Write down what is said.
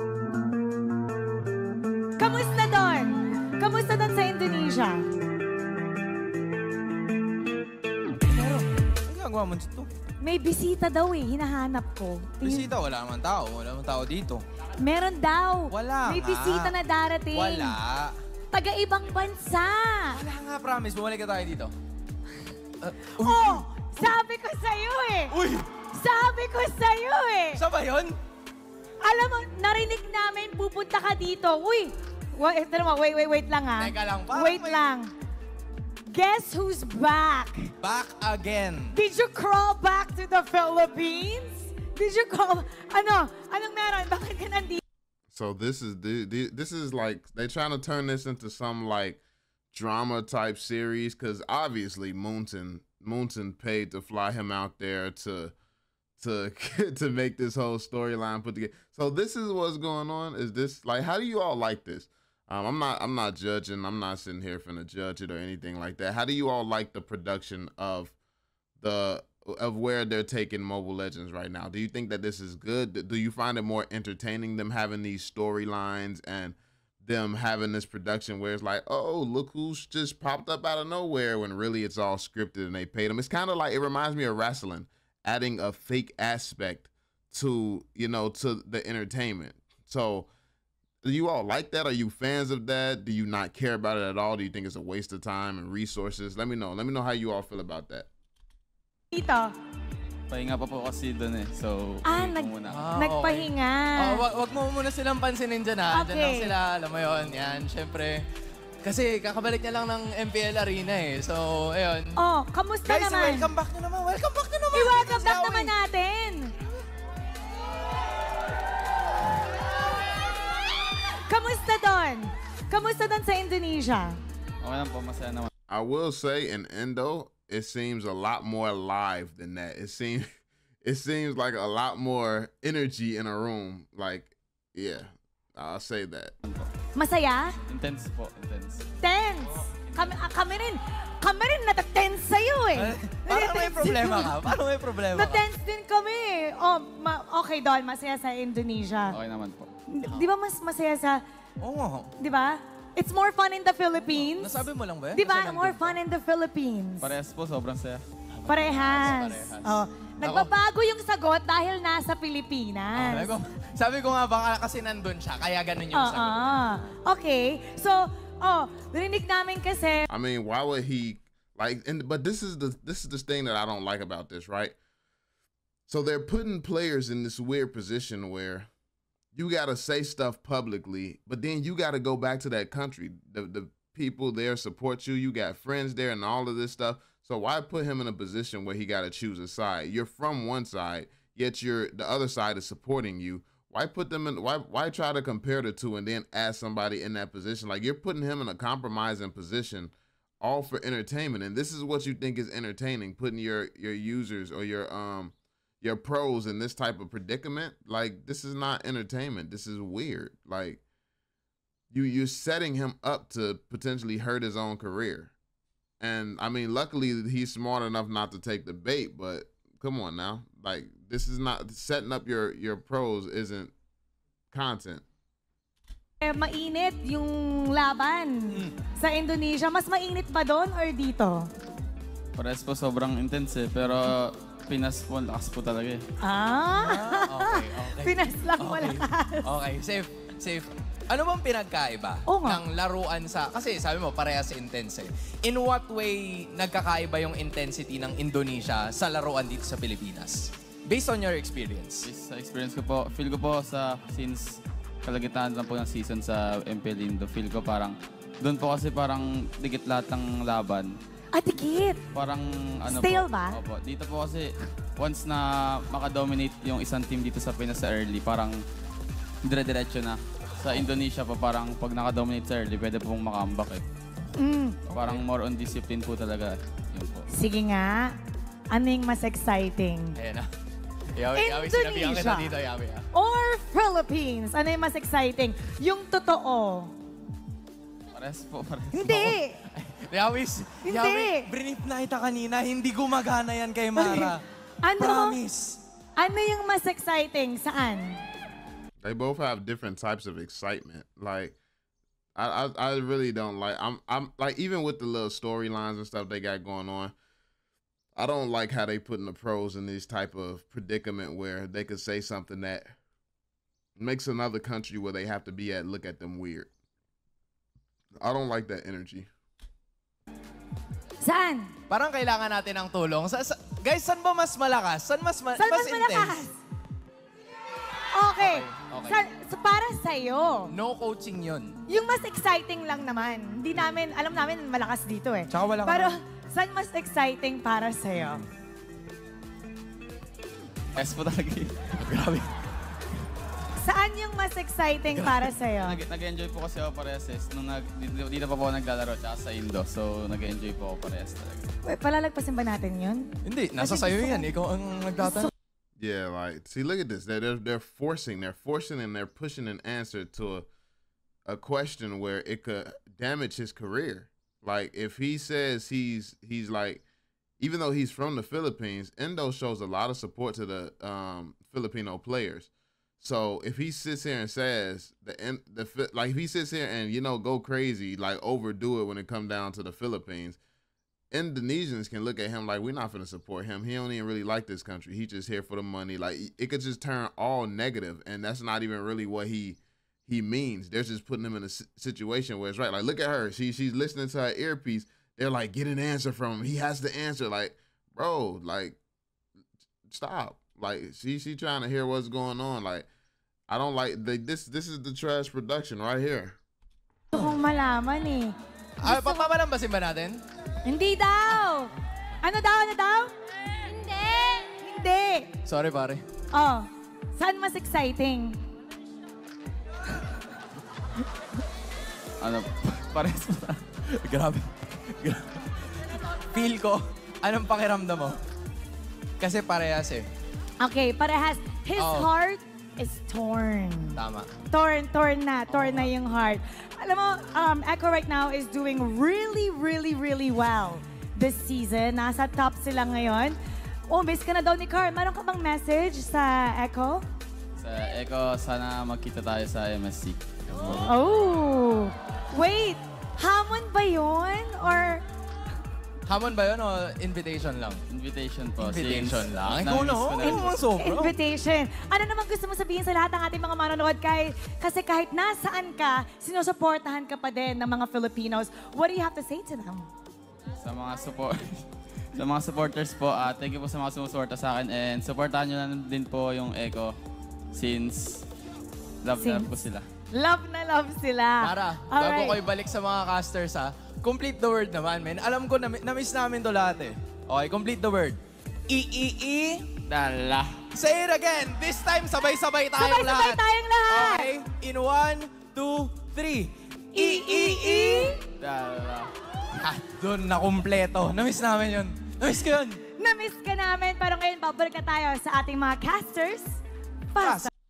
Ginagawa mo dito? May bisita daw eh, hinahanap ko. Tingin- Bisita, wala naman tao. Wala naman tao dito. Meron daw. Wala May nga. bisita na darating. Wala. Taga ibang bansa. Wala nga, promise. Bumalik ka tayo dito. Oh, sabi ko sa'yo eh. Uy! Sabi ko sa'yo eh. Saan ba yun? Alam mo, narinig namin pupunta ka dito. Uy, wait, naman, wait, wait, wait lang ha. Teka lang, parang Wait may- lang. Guess who's back? Back again. Did you crawl back to the Philippines? Did you crawl? Ano? Anong meron? Bakit ka nandito? So this is the, the this is like they're trying to turn this into some like drama type series because obviously Moonton Moonton paid to fly him out there to to to make this whole storyline put together. So this is what's going on. Is this like how do you all like this? Um, I'm not I'm not judging. I'm not sitting here finna judge it or anything like that. How do you all like the production of the of where they're taking Mobile Legends right now. Do you think that this is good? Do you find it more entertaining them having these storylines and them having this production where it's like, oh, look who's just popped up out of nowhere when really it's all scripted and they paid them. It's kind of like it reminds me of wrestling, adding a fake aspect to you know to the entertainment. So. Do you all like that? Are you fans of that? Do you not care about it at all? Do you think it's a waste of time and resources? Let me know. Let me know how you all feel about that. Pahinga pa po kasi doon eh. So, Ah, nag, muna. Ah, nagpahinga. Oh, wag, wag mo muna silang pansinin dyan ha. Dyan lang Okay. sila, alam mo yon yan. Siyempre, kasi kakabalik niya lang ng MPL Arena eh. So, ayun. Oh, kamusta Guys, naman? welcome back nyo naman. Welcome back nyo naman. I-welcome back naman natin. Kamusta doon? Kamusta doon sa Indonesia? Okay lang po, masaya naman. I will say in Indo, it seems a lot more live than that. It seems it seems like a lot more energy in a room. Like, yeah, I'll say that. Masaya? Intense po, intense. Tense. Kami, ah, kami rin. Kami rin natatense sa'yo eh. Parang may problema din. ka. Parang may problema ka. Na-tense din kami. Oh, ma- okay, Don, masaya sa Indonesia. Okay naman po. Di ba mas masaya sa, Oo. di ba? It's more fun in the Philippines. Nasabi mo lang ba yan? Di ba? Kasi More nandun fun in the Philippines. Parehas po, sobrang saya. Parehas. Parehas. Oh. Nagbabago yung sagot dahil nasa Pilipinas. Sabi ko, sabi ko nga baka kasi nandun siya, kaya ganun yung Oo. sagot. Uh-uh. Okay. So, oh, narinig namin kasi, I mean, why would he like? And but this is the this is the thing that I don't like about this, right? So they're putting players in this weird position where you got to say stuff publicly, but then you got to go back to that country. The the people there support you. You got friends there, and all of this stuff. So why put him in a position where he got to choose a side? You're from one side, yet you're the other side is supporting you. Why put them in? Why why try to compare the two and then ask somebody in that position? Like you're putting him in a compromising position, all for entertainment. And this is what you think is entertaining, putting your your users or your um your pros in this type of predicament. Like this is not entertainment. This is weird. Like you you're setting him up to potentially hurt his own career. And I mean, luckily he's smart enough not to take the bait. But come on now, like this is not setting up your your pros isn't content. eh, mainit yung laban sa Indonesia. Mas mainit ba doon or dito? Parehas po, sobrang intense eh. Pero Pinas po, lakas po talaga eh. Ah! Okay, okay. Pinas lang Okay. malakas. Okay, safe, safe. Ano bang pinagkaiba Oo nga. ng laruan sa... Kasi sabi mo, parehas intense eh. In what way nagkakaiba yung intensity ng Indonesia sa laruan dito sa Pilipinas? Based on your experience. Based Sa experience ko po, feel ko po sa since kalagitnaan lang po ng season sa MPL Indo, feel ko parang doon po kasi parang dikit lahat ng laban. Ah, dikit. Parang ano Stale po. ba? Opo. Dito po kasi once na makadominate yung isang team dito sa Pinas sa early, parang dire-diretso na. Sa Indonesia po parang pag nakadominate sa early, pwede pong makambak eh. Mm. Parang more on discipline po talaga. Yun po. Sige nga. Ano yung mas exciting? Ayan na. Yawi, yawi, sinabihan kita Indonesia. dito, yawi ah. Or Philippines? Ano yung mas exciting? Yung totoo. Pares po, pares. Hindi! Yawis, Hindi. Yawi, brinip na kita kanina, hindi gumagana yan kay Mara. Ano? Promise. Ano yung mas exciting? Saan? They both have different types of excitement. Like, I, I, I really don't like. I'm, I'm like even with the little storylines and stuff they got going on. I don't like how they putting the pros in this type of predicament where they could say something that makes another country where they have to be at look at them weird. I don't like that energy. Saan? Parang kailangan natin ng tulong. Sa, sa- guys, saan ba mas malakas? Saan mas, ma- Saan mas intense? malakas? Okay. okay. Sa, para sa'yo, No coaching yun. yung mas exciting lang naman. Hindi namin, alam namin malakas dito eh. Tsaka wala Pero na- saan mas exciting para sa'yo? S po talaga. Grabe. Saan yung mas exciting para sa'yo? Nag- Nag-enjoy po kasi ako parehas eh. Nung nag, dito, dito pa po ako naglalaro tsaka sa Indo. So, nag-enjoy po ako parehas talaga. Wait, palalagpasin ba natin yun? Hindi, nasa Kasi sayo gusto yan. Ikaw ang nagtatanong. Yeah, like see, look at this. They're they're, they're forcing, they're forcing, and they're pushing an answer to a, a question where it could damage his career. Like if he says he's he's like, even though he's from the Philippines, Indo shows a lot of support to the um, Filipino players. So if he sits here and says the the like if he sits here and you know go crazy like overdo it when it come down to the Philippines, Indonesians can look at him like we're not going to support him. He don't even really like this country. He just here for the money. Like it could just turn all negative, and that's not even really what he he means. They're just putting him in a situation where it's right. Like look at her. She she's listening to her earpiece. They're like get an answer from him. He has to answer. Like bro, like stop. Like she she trying to hear what's going on. Like I don't like the, this. This is the trash production right here. Kong malaman eh. Ah, papalambasin ba natin? Hindi daw! Ano daw, ano daw? Hindi! Hindi! Sorry, pare. Oh, saan mas exciting? Ano, po talaga. Grabe. Grabe. Feel ko, anong pakiramdam mo? Kasi parehas eh. Okay, parehas. His Oh. heart is torn. Tama. Torn, torn na. Torn na yung heart. Alam mo, um, Echo right now is doing really, really, really well this season. Nasa top sila ngayon. Oh, miss ka na daw ni Carl. Meron ka bang message sa Echo? Sa Eko, sana magkita tayo sa MSC. Oh! Wait! Hamon ba yun? Or Hamon ba yun o invitation lang? Invitation po. Invitation since lang? Ikaw na, ko oh. sobra. invitation? Ano naman gusto mo sabihin sa lahat ng ating mga manonood? Kay, kasi kahit nasaan ka, sinusuportahan ka pa din ng mga Filipinos. What do you have to say to them? Sa mga support sa mga supporters po, ah, thank you po sa mga sumusuporta sa akin and supportahan nyo na din po yung Echo since love na Since. po sila. Love na love sila. Para, Alright. bago ko ibalik sa mga casters ha, complete the word naman, men. Alam ko, na, na-miss namin to lahat eh. Okay, complete the word. I-i-i. Dala. Say it again. This time, sabay-sabay tayong Sabay-sabay lahat. tayong lahat. Okay, in one, two, three. I-i-i. Dala. Ah, doon na kumpleto. Na-miss namin yun. Na-miss ko yun. Na-miss ka namin, pero ngayon babalik na tayo sa ating mga casters. All